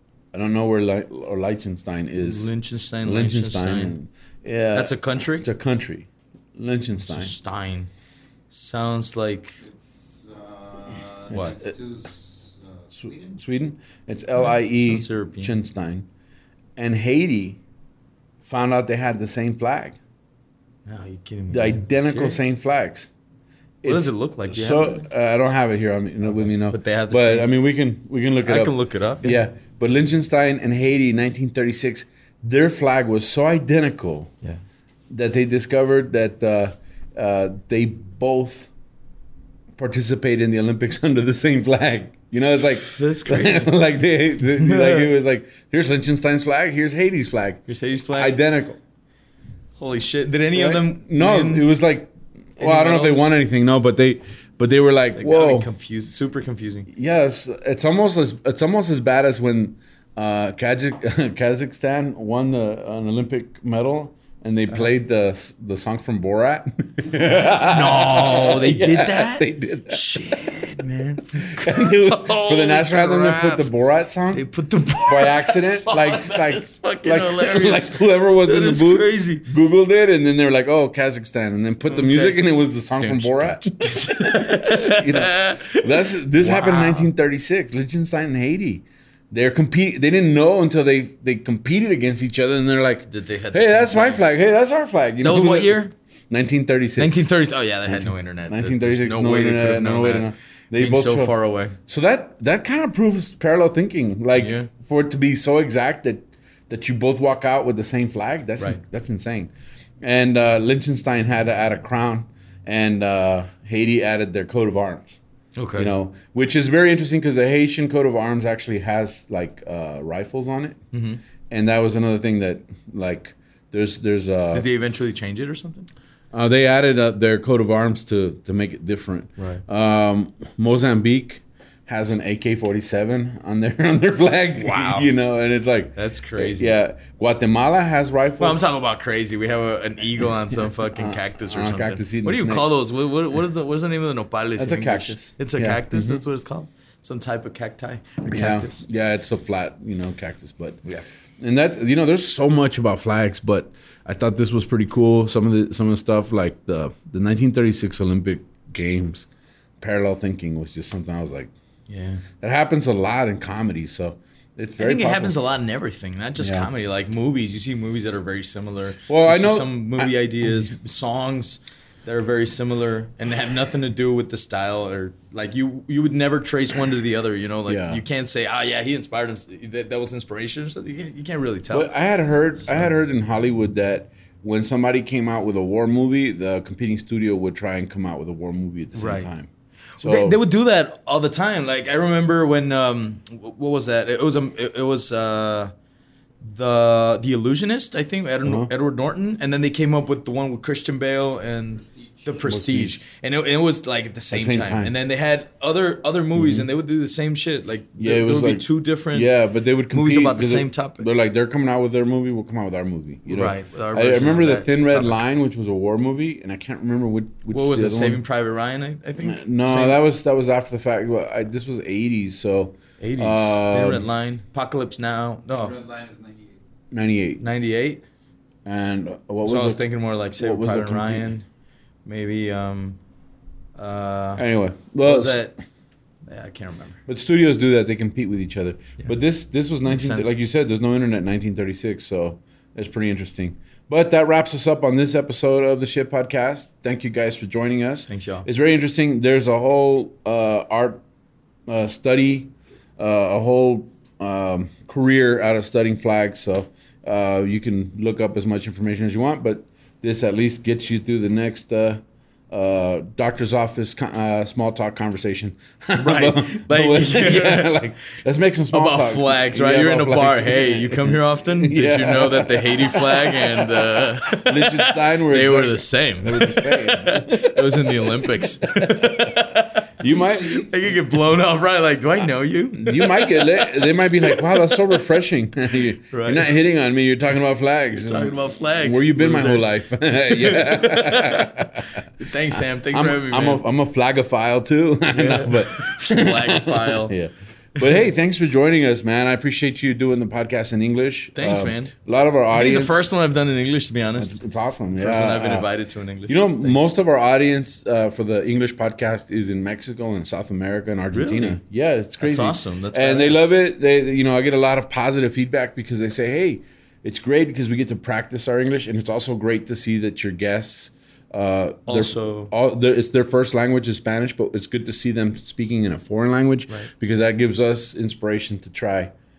I don't know where Li- or Liechtenstein is. Liechtenstein. Liechtenstein. Liechtenstein. Yeah, That's a country. it's a country. Liechtenstein. Stein. Sounds like It's, uh, What? next to S- uh, Sweden? Sw- Sweden. It's L I E Sounds European. Liechtenstein. And Haiti found out they had the same flag, no, you kidding me? the identical Serious? same flags. What does It's- it look like? Do you So have it? uh, I don't have it here. I mean, with me now. But they have the But same- I mean, we can we can look it I up. can look it up. Yeah, but Liechtenstein and Haiti, 1936, their flag was so identical Yeah. that they discovered that uh, uh, they both participate in the Olympics under the same flag. You know, it's like That's crazy. like they, they- like it was like here's Liechtenstein's flag, here's Haiti's flag, Mercedes flag. identical. Holy shit! Did any of them? No, win? it was like well, I don't know if they medals? won anything. No, but they but they were like, Like, that'd be whoa, confused, super confusing. yes, it's almost as it's almost as bad as when uh, Kazakh, Kazakhstan won the an Olympic medal. And Uh-huh. they played the the song from Borat. No, they did Yeah, that. They did that. Shit, man! And they- for the Holy national anthem, they put crap. the Borat song They put the by accident. like, like, that's like, fucking hilarious. like whoever was That in the is booth crazy. googled it, and then they were like, "Oh, Kazakhstan," and then put the music, and it was the song from Borat. you know, that's this happened in Wow. 1936, Liechtenstein and Haiti. They're compete. They didn't know until they they competed against each other, and they're like, That they had the "Hey, same that's my flags." flag. Hey, that's our flag." You That was who's what it- year? 1936. 1930s. Oh yeah, they had no internet. There- there's 1936, no they internet, could have no known way to that. know. They Being both so show- far away. So that that kind of proves parallel thinking. Like Yeah. for it to be so exact that that you both walk out with the same flag, that's Right. that's insane. and uh, Liechtenstein had to add a crown, and uh, Haiti added their coat of arms. Okay. You know, which is very interesting because the Haitian coat of arms actually has like uh, rifles on it, Mm-hmm. and that was another thing that like there's there's uh, Did they eventually change it or something? uh, they added uh, their coat of arms to to make it different. Right. Um, Mozambique has an AK-47 on their on their flag. Wow. you know, and it's like That's crazy. Yeah, Guatemala has rifles. Well, I'm talking about crazy. We have a, an eagle on some fucking cactus or on a something. Uh, cactus eating what do a you snake. call those? What, what, what is the what is the name of the nopales? That's in a English? cactus. It's a Yeah. Mm-hmm. cactus. That's what it's called. Some type of cacti or yeah. cactus. Yeah, it's a flat, you know, cactus, but Yeah. And that's you know, there's so much about flags, but I thought this was pretty cool. Some of the some of the stuff like the the 1936 Olympic Games, parallel thinking was just something I was like, Yeah. that happens a lot in comedy, so it's I very. think it happens a lot in everything, not just Yeah. comedy. Like movies, you see movies that are very similar. Well, You I see know- some movie I- ideas, songs that are very similar and they have nothing to do with the style or like you you would never trace one to the other. You know, like Yeah. you can't say, ah, yeah, he inspired him. That, that was inspiration. or something. You can't, you can't really tell. But I had heard I had heard in Hollywood that when somebody came out with a war movie, the competing studio would try and come out with a war movie at the same Right. time. So they, they would do that all the time. Like I remember when um, wh- what was that? It was um, it, it was uh, the the Illusionist, I think, Edward, Uh-huh. Edward Norton, and then they came up with the one with Christian Bale and the Prestige, Prestige. and it, it was like at the same, same time. time. Mm-hmm. And then they had other other movies, and they would do the same shit. Like Yeah, there, it there was would like- be two different. Yeah, but they would compete movies about the 'cause they're- same topic. They're like they're coming out with their movie, we'll come out with our movie. You know? Right, with our I version remember of the that Thin Red topic. Line, which was a war movie, and I can't remember which. which What was the it? other one- Saving Private Ryan, I, I think. No, Saving- that was that was after the fact. Well, I, this was '80s, so 80s. um, Thin Red Line, Apocalypse Now. No, Red line is 98. '98. 98. And what was So I was the- thinking more like Saving was the Private compete- Ryan, maybe. Um, uh, Anyway, what well, was that? Yeah, I can't remember. But studios do that; they compete with each other. Yeah. But this this was nineteen sense. like you said. There's no internet in 1936, so that's pretty interesting. But that wraps us up on this episode of the Shit Podcast. Thank you guys for joining us. Thanks, y'all. It's very interesting. There's a whole uh, art uh, study, uh, a whole um, career out of studying flags. So uh, you can look up as much information as you want. But this at least gets you through the next. Uh, uh, doctor's office, con- uh, small talk conversation. Right. like, Like- yeah, like let's make some small About talk. flags, right? Yeah, You're in a about bar. flags. Hey, you come here often? Yeah. Did you know that the Haiti flag and uh, Liechtenstein were they were exactly- the same? the same. it was in the Olympics. you might they could get blown off, right? Like, do I know you? you might get lit. They might be like, "Wow, that's so refreshing." you're, you're Right. not hitting on me. You're talking about flags. Talking about flags. Where you been my loser. whole life? yeah, Thanks, Sam. Thanks I'm, for having me. I'm man. a I'm a flagophile too. I know, but flag file. yeah. But hey, thanks for joining us, man. I appreciate you doing the podcast in English. Um, Thanks, man. A lot of our He's audience. the first one I've done in English, to be honest. It's awesome. Yeah. First one I've been uh, invited to in English. You know, most of our audience uh, for the English podcast is in Mexico and South America and Argentina. Really? Yeah, it's crazy. awesome. That's and they badass. love it. They, you know, I get a lot of positive feedback because they say, "Hey, it's great because we get to practice our English, and it's also great to see that your guests." Uh, they're- Also- all, their- it's their first language is Spanish, but it's good to see them speaking in a foreign language because that gives us inspiration to try